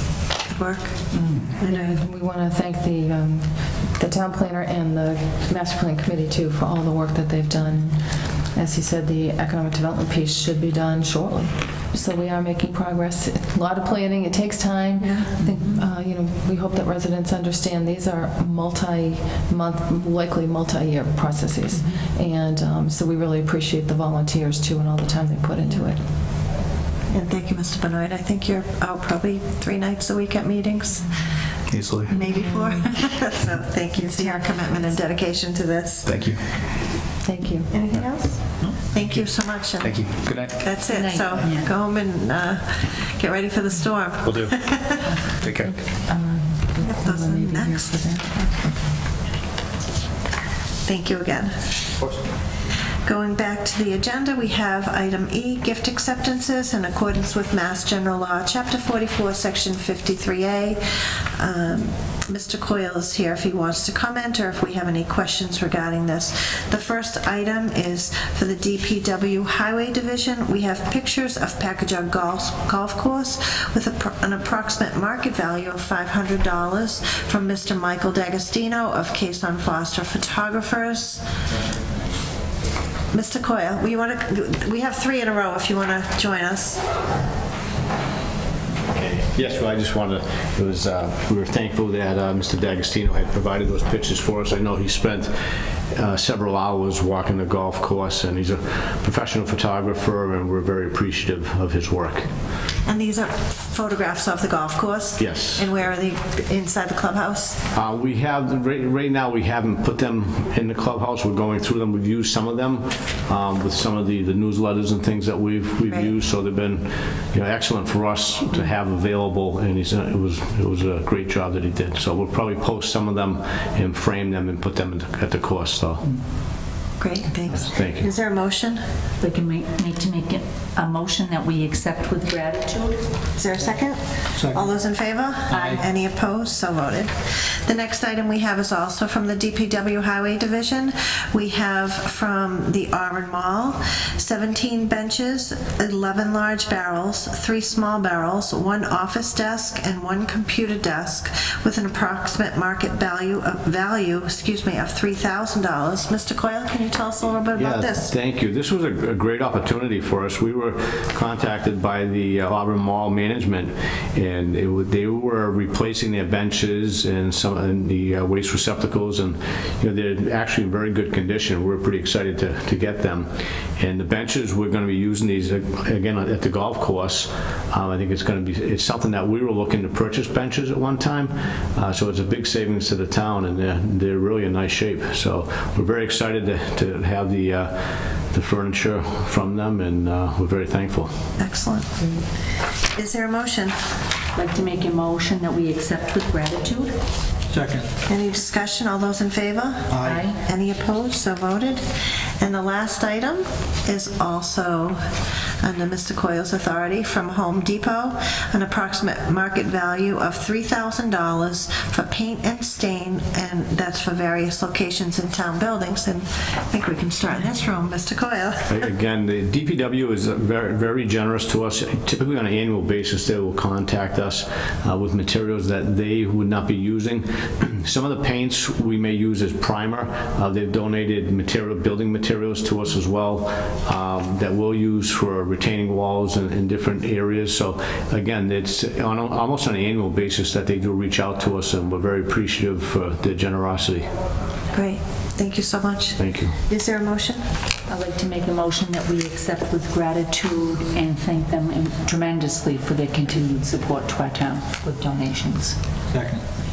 work. Mm. uh, I know. And we want to thank the, um, the town planner and the master plan committee too for all the work that they've done. As he said, the economic development piece should be done shortly. So we are making progress. A lot of planning, it takes time. I think, uh, you know, we hope that residents understand these are multi-month, likely multi-year processes. And um, so we really appreciate the volunteers too and all the time they put into it. And thank you, Mr. Benoit. I think you're out probably three nights a week at meetings, easily. maybe four. Mm. So thank you for your commitment and dedication to this. Thank you. Thank you. Anything else? Thank you so much. and Thank you. Good night. That's it. So go home and uh, get ready for the storm. Will do. Take care. Yep, Those are next. Thank you again. Going back to the agenda, we have item E, gift acceptances in accordance with Mass General Law, Chapter 44, Section 53A. Um, Mr. Coyle is here if he wants to comment or if we have any questions regarding this. The first item is for the DPW Highway Division. We have pictures of Packagon Golf Golf Course with a pro- an approximate market value of $500 from Mr. Michael D'Agostino of Case on Foster Photographers. Mr. Coyle, we want to, we have three in a row if you want to join us. Yes, well, I just wanted, to- it was, uh, we were thankful that uh, Mr. D'Agostino had provided those pictures for us. I know he spent uh, several hours walking the golf course, and he's a professional photographer, and we're very appreciative of his work. And these are photographs of the golf course? Yes. And where are they? Inside the clubhouse? Uh, We have, right right now, we haven't put them in the clubhouse, we're going through them, we've used some of them um, with some of the the newsletters and things that we've we've Right. used, so they've been, you know, excellent for us to have available, and he's, uh, it was, it was a great job that he did. So we'll probably post some of them and frame them and put them in the- at the course, so, Great, thanks. thank you. Is there a motion? We can make, need to make it a motion that we accept with gratitude. Is there a second? All those in favor? Aye. Any opposed? So voted. The next item we have is also from the DPW Highway Division. We have from the Auburn Mall, 17 benches, 11 large barrels, three small barrels, one office desk, and one computer desk with an approximate market value of, value, excuse me, of $3,000. Mr. Coyle, can you tell us a little bit about Yeah, this? thank you. This was a a great opportunity for us. We were contacted by the uh, Auburn Mall Management, and it wa- they were replacing their benches and some, and the uh, waste receptacles, and, you know, they're actually in very good condition. We're pretty excited to to get them. And the benches, we're going to be using these, uh, again, at the golf course. Um, I think it's going to be, it's something that we were looking to purchase benches at one time, uh, so it's a big savings to the town, and they're, they're really in nice shape. So we're very excited to, to have the, uh, the furniture from them, and uh, we're very thankful. Excellent. Is there a motion? I'd Like to make a motion that we accept with gratitude. Second. Any discussion? All those in favor? Aye. Any opposed? So voted. And the last item is also under Mr. Coyle's authority from Home Depot, an approximate market value of $3,000 for paint and stain, and that's for various locations in town buildings. And I think we can start in this room, Mr. Coyle. Again, the DPW is very, very generous to us. Typically, on an annual basis, they will contact us uh, with materials that they would not be using. Some of the paints we may use as primer. Uh, They've donated material, building materials to us as well um, that we'll use for retaining walls in in different areas. So again, it's on, a- almost on an annual basis that they do reach out to us, and we're very appreciative for their generosity. Great. Thank you so much. Thank you. Is there a motion? I'd like to make a motion that we accept with gratitude and thank them tremendously for their continued support to our town with donations. Second.